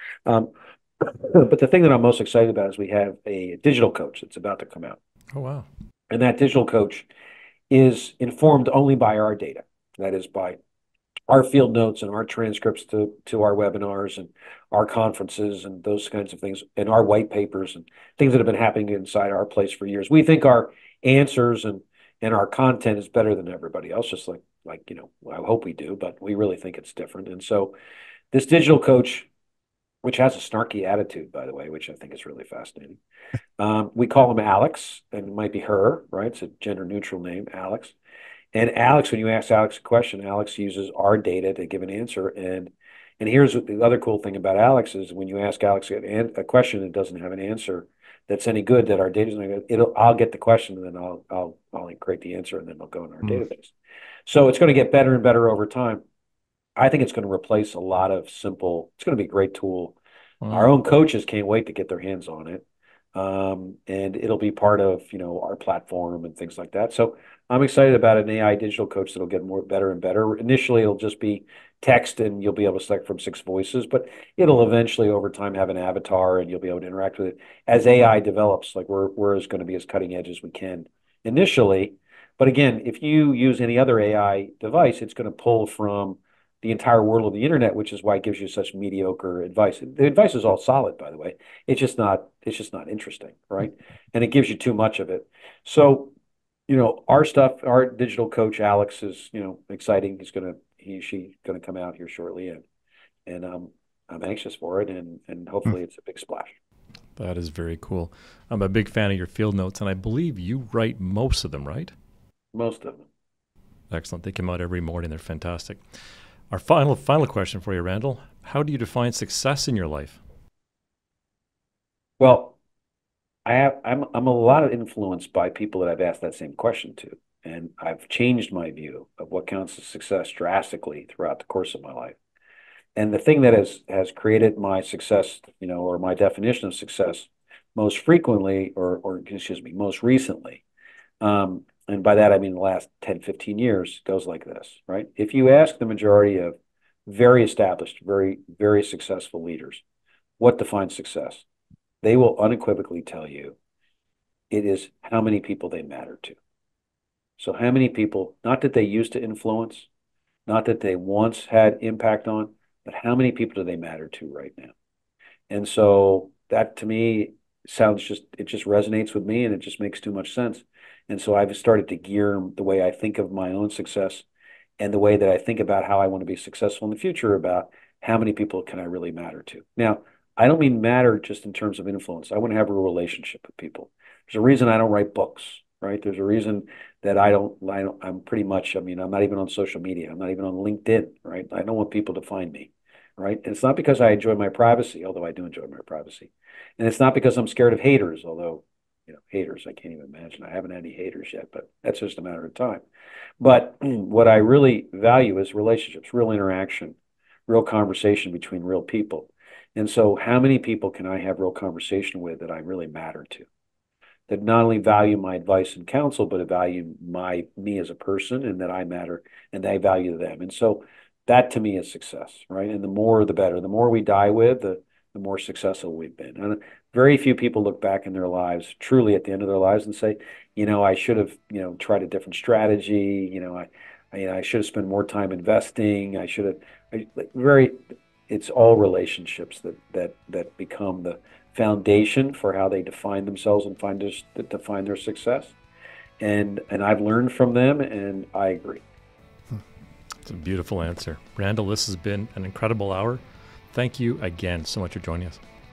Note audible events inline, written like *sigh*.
um, *clears throat* but the thing that i'm most excited about is we have a digital coach that's about to come out oh wow and that digital coach is informed only by our data that is by our field notes and our transcripts to to our webinars and our conferences and those kinds of things and our white papers and things that have been happening inside our place for years. We think our answers and and our content is better than everybody else, just like like you know, I hope we do, but we really think it's different. And so this digital coach, which has a snarky attitude, by the way, which I think is really fascinating. *laughs* Um, we call him Alex, and it might be her, right? It's a gender neutral name, Alex. And Alex, when you ask Alex a question, Alex uses our data to give an answer. And and here's the other cool thing about Alex is when you ask Alex a question that doesn't have an answer that's any good, that our data is not good, it'll I'll get the question and then I'll I'll I'll create the answer and then it'll go in our mm. database. So it's going to get better and better over time. I think it's going to replace a lot of simple. It's going to be a great tool. Mm. Our own coaches can't wait to get their hands on it, um, and it'll be part of you know our platform and things like that. So I'm excited about an AI digital coach that'll get more better and better. Initially, it'll just be text and you'll be able to select from six voices, but it'll eventually over time have an avatar and you'll be able to interact with it as AI develops. Like we're we're as going to be as cutting edge as we can initially. But again, if you use any other AI device, it's going to pull from the entire world of the internet, which is why it gives you such mediocre advice. The advice is all solid, by the way. It's just not it's just not interesting, right? And it gives you too much of it. So you know, our stuff, our digital coach Alex is, you know, exciting. He's gonna he she gonna come out here shortly, and and um I'm anxious for it, and and hopefully it's a big splash. That is very cool. I'm a big fan of your field notes, and I believe you write most of them, right? Most of them. Excellent. They come out every morning. They're fantastic. Our final final question for you, Randall. How do you define success in your life? Well, I have I'm I'm a lot of influenced by people that I've asked that same question to, and I've changed my view of what counts as success drastically throughout the course of my life. And the thing that has has created my success, you know, or my definition of success most frequently, or or excuse me, most recently, um, and by that I mean the last 10, 15 years, goes like this, right? If you ask the majority of very established, very, very successful leaders, what defines success? They will unequivocally tell you it is how many people they matter to. So how many people, not that they used to influence, not that they once had impact on, but how many people do they matter to right now? And so that to me sounds just it just resonates with me and it just makes too much sense. And so I've started to gear the way I think of my own success and the way that I think about how I want to be successful in the future about how many people can I really matter to. Now, I don't mean matter just in terms of influence. I want to have a relationship with people. There's a reason I don't write books, right? There's a reason that I don't, I don't, I'm pretty much, I mean, I'm not even on social media. I'm not even on LinkedIn, right? I don't want people to find me, right? And it's not because I enjoy my privacy, although I do enjoy my privacy. And it's not because I'm scared of haters, although, you know, haters, I can't even imagine. I haven't had any haters yet, but that's just a matter of time. But *clears throat* what I really value is relationships, real interaction, real conversation between real people. And so, how many people can I have real conversation with that I really matter to? That not only value my advice and counsel, but value my me as a person, and that I matter, and they value them. And so, that to me is success, right? And the more, the better. The more we die with, the the more successful we've been. And very few people look back in their lives, truly at the end of their lives, and say, you know, I should have, you know, tried a different strategy. You know, I, I, you know, I should have spent more time investing. I should have. I, very it's all relationships that that that become the foundation for how they define themselves and find their, define their success. And and I've learned from them, and I agree. Hmm. It's a beautiful answer, Randall. This has been an incredible hour. Thank you again so much for joining us.